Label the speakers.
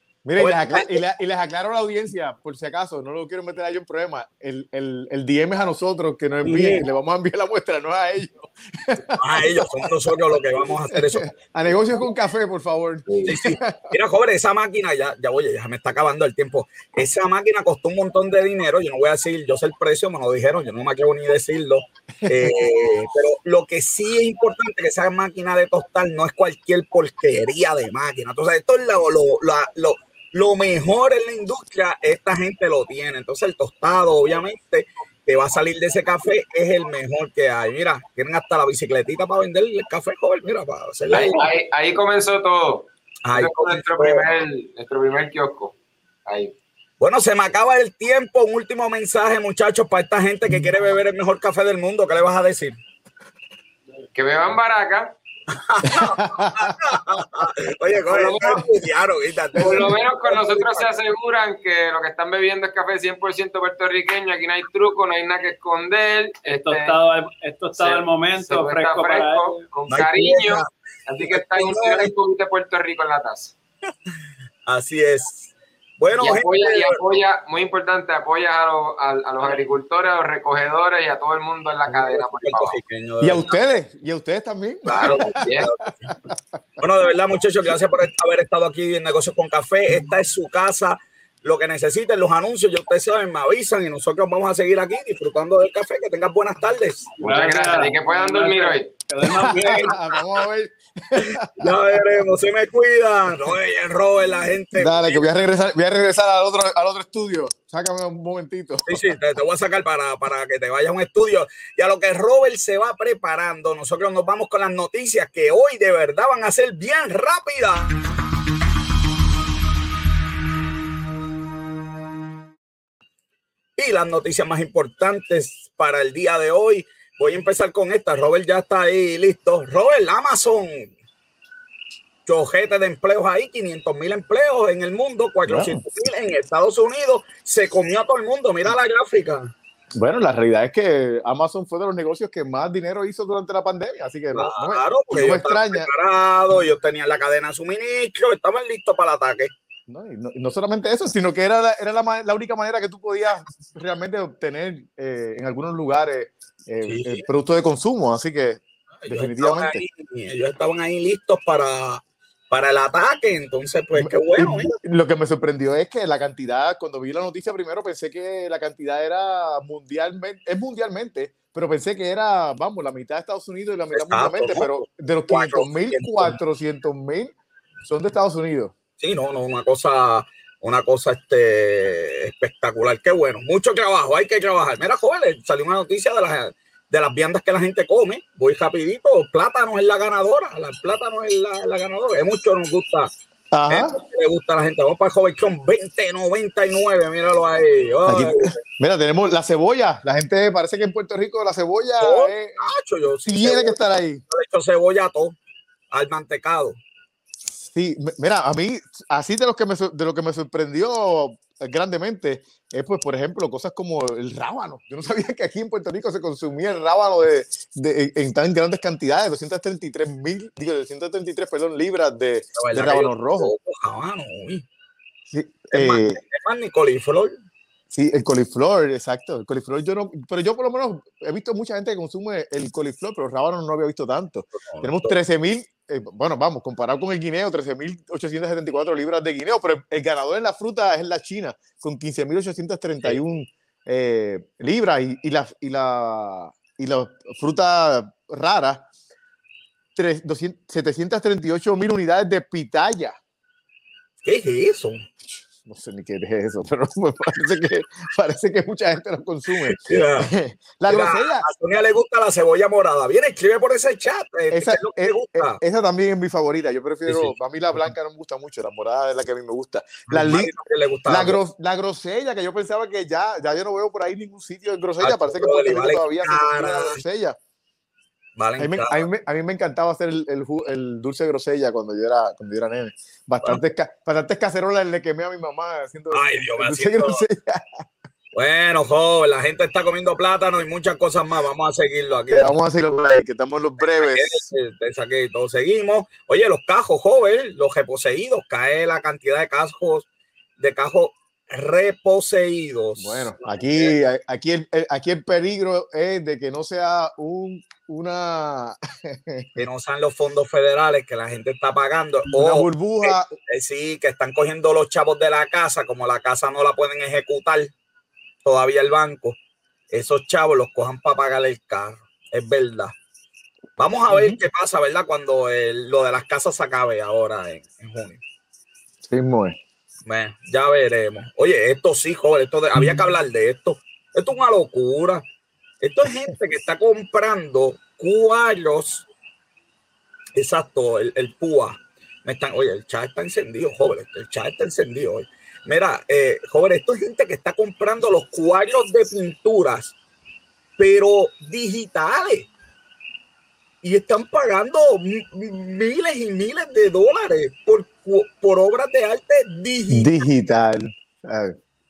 Speaker 1: Mire, y, les aclaro, a la audiencia, por si acaso, no lo quiero meter a ellos en problema. El, el, el DM es a nosotros que nos envíen, le vamos a enviar la muestra, no a ellos.
Speaker 2: A ellos, somos nosotros los que vamos a hacer eso.
Speaker 1: A negocios con café, por favor.
Speaker 2: Mira, joven, esa máquina, ya, ya voy, ya me está acabando el tiempo. Esa máquina costó un montón de dinero. Yo no voy a decir, yo sé el precio, me lo dijeron, yo no me quiero ni decirlo. Eh, pero lo que sí es importante que esa máquina de tostar no es cualquier porquería de máquina. Entonces, esto es lo, lo, lo lo mejor en la industria, esta gente lo tiene. Entonces el tostado, obviamente, que va a salir de ese café es el mejor que hay. Mira, tienen hasta la bicicletita para vender el café joven, mira, para hacerle
Speaker 3: ahí, ahí, comenzó todo. Ahí nuestro, primer, nuestro primer kiosco. Ahí.
Speaker 2: Bueno, se me acaba el tiempo. Un último mensaje, muchachos, para esta gente que quiere beber el mejor café del mundo. ¿Qué le vas a decir?
Speaker 3: Que beban baraca
Speaker 2: Oye, por, lo
Speaker 3: menos, con nosotros se aseguran que lo que están bebiendo es café 100% puertorriqueño. Aquí no hay truco, no hay nada que esconder.
Speaker 4: Esto está esto está el momento, fresco,
Speaker 3: con cariño. Así que está un de Puerto Rico en la taza.
Speaker 2: Así es.
Speaker 3: Bueno, y apoya, y apoya, muy importante, apoya a, los agricultores, a los recogedores y a todo el mundo en la cadena.
Speaker 1: y a ustedes, y a ustedes también.
Speaker 2: Claro, bueno, de verdad, muchachos, gracias por haber estado aquí en Negocios con Café. Esta es su casa lo que necesiten, los anuncios, ya ustedes saben, me avisan y nosotros vamos a seguir aquí disfrutando del café. Que tengan buenas tardes.
Speaker 3: Muchas gracias y que puedan dormir hoy.
Speaker 1: vamos a ver.
Speaker 2: Ya veremos, se me cuidan. Robert, Robert, la gente.
Speaker 1: Dale, que voy a regresar, voy a regresar al otro, al otro estudio. Sácame un momentito.
Speaker 2: Sí, sí, te, voy a sacar para, para que te vayas a un estudio. Y a lo que Robert se va preparando, nosotros nos vamos con las noticias que hoy de verdad van a ser bien rápidas. Y las noticias más importantes para el día de hoy. Voy a empezar con esta. Robert ya está ahí listo. Robert, Amazon. Chojete de empleos ahí, 500 mil empleos en el mundo, 400 mil en Estados Unidos. Se comió a todo el mundo. Mira la gráfica.
Speaker 1: Bueno, la realidad es que Amazon fue de los negocios que más dinero hizo durante la pandemia, así que
Speaker 2: no, claro, porque no me extraña. Ellos tenían la cadena de suministro, estaban listos para el ataque.
Speaker 1: ¿no? Y no, solamente eso, sino que era, la, era la, la, única manera que tú podías realmente obtener eh, en algunos lugares eh, el producto de consumo. Así que, definitivamente.
Speaker 2: ellos estaban ahí listos para, para el ataque, entonces, pues qué bueno.
Speaker 1: Lo que me sorprendió es que la cantidad, cuando vi la noticia primero, pensé que la cantidad era mundialmente, es mundialmente, pero pensé que era, vamos, la mitad de Estados Unidos y la mitad mundialmente, pero de los 500 mil, 400 mil son de Estados Unidos.
Speaker 2: Sí, no, no, una cosa, una cosa este, espectacular. Qué bueno, mucho trabajo, hay que trabajar. Mira, joven, salió una noticia de las, de las viandas que la gente come. Voy rapidito, plátano es la ganadora, la plátano es la, ganadora. Es mucho nos gusta. Ajá. le gusta a la gente. Vamos para el joven 2099, míralo ahí.
Speaker 1: mira, tenemos la cebolla. La gente parece que en Puerto Rico la cebolla oh, tiene que estar ahí. De
Speaker 2: hecho, cebolla todo, al mantecado.
Speaker 1: Sí, mira, a mí, así de lo que me, de lo que me sorprendió grandemente es, pues, por ejemplo, cosas como el rábano. Yo no sabía que aquí en Puerto Rico se consumía el rábano de, de en tan grandes cantidades, 233 mil, digo, 233, perdón, libras de, de rábano rojo. Rábano,
Speaker 2: sí, es, más, eh, es ni coliflor.
Speaker 1: Sí, el coliflor, exacto. El coliflor yo no, pero yo por lo menos he visto mucha gente que consume el coliflor, pero el rábano no había visto tanto. Tenemos 13 mil, eh, bueno, vamos, comparado con el guineo, 13.874 libras de guineo, pero el ganador en la fruta es la China, con 15.831 eh, libras y, y, la, y, la, y la fruta rara, 738 mil unidades de pitaya.
Speaker 2: ¿Qué es eso?
Speaker 1: No sé ni qué es eso, pero me parece que, parece que mucha gente lo consume.
Speaker 2: la grosella. A Sonia le gusta la cebolla morada. Viene, escribe por ese chat.
Speaker 1: Eh, esa, es, esa también es mi favorita. Yo prefiero, a mí la blanca no me gusta mucho, la morada es la que a mí me gusta. La, la, la, grosella, que yo pensaba que ya, ya yo no veo por ahí ningún sitio de grosella, parece que todavía se la grosella a, mí, a, mí, me encantaba hacer el, el, el, dulce grosella cuando yo era, cuando yo era nene. Bastantes, bueno. bastantes cacerolas le quemé a mi mamá haciendo
Speaker 2: Ay, Dios me haciendo... Bueno, joven, la gente está comiendo plátano y muchas cosas más. Vamos a seguirlo aquí.
Speaker 1: Vamos a seguirlo por ahí, que estamos los breves.
Speaker 2: Aquí todos seguimos. Oye, los cajos, joven, los reposeídos, cae la cantidad de cajos, de cajos reposeídos.
Speaker 1: Bueno, aquí, aquí, el, aquí el peligro es de que no sea un, una...
Speaker 2: que no sean los fondos federales que la gente está pagando.
Speaker 1: Una burbuja.
Speaker 2: Eh, sí, que están cogiendo los chavos de la casa, como la casa no la pueden ejecutar todavía el banco, esos chavos los cojan para pagar el carro. Es verdad. Vamos a ver qué pasa, ¿verdad? Cuando lo de las casas se acabe ahora en, junio.
Speaker 1: Sí, muy
Speaker 2: ya veremos. Oye, esto sí, joven, esto había que hablar de esto. Esto es una locura. Esto es gente que está comprando cuadros. Exacto, el, el púa. Me están, oye, el chat está encendido, joven. El chat está encendido hoy. Mira, eh, joven, esto es gente que está comprando los cuadros de pinturas, pero digitales y están pagando miles y miles de dólares por, por obras de arte digital.
Speaker 1: Digital.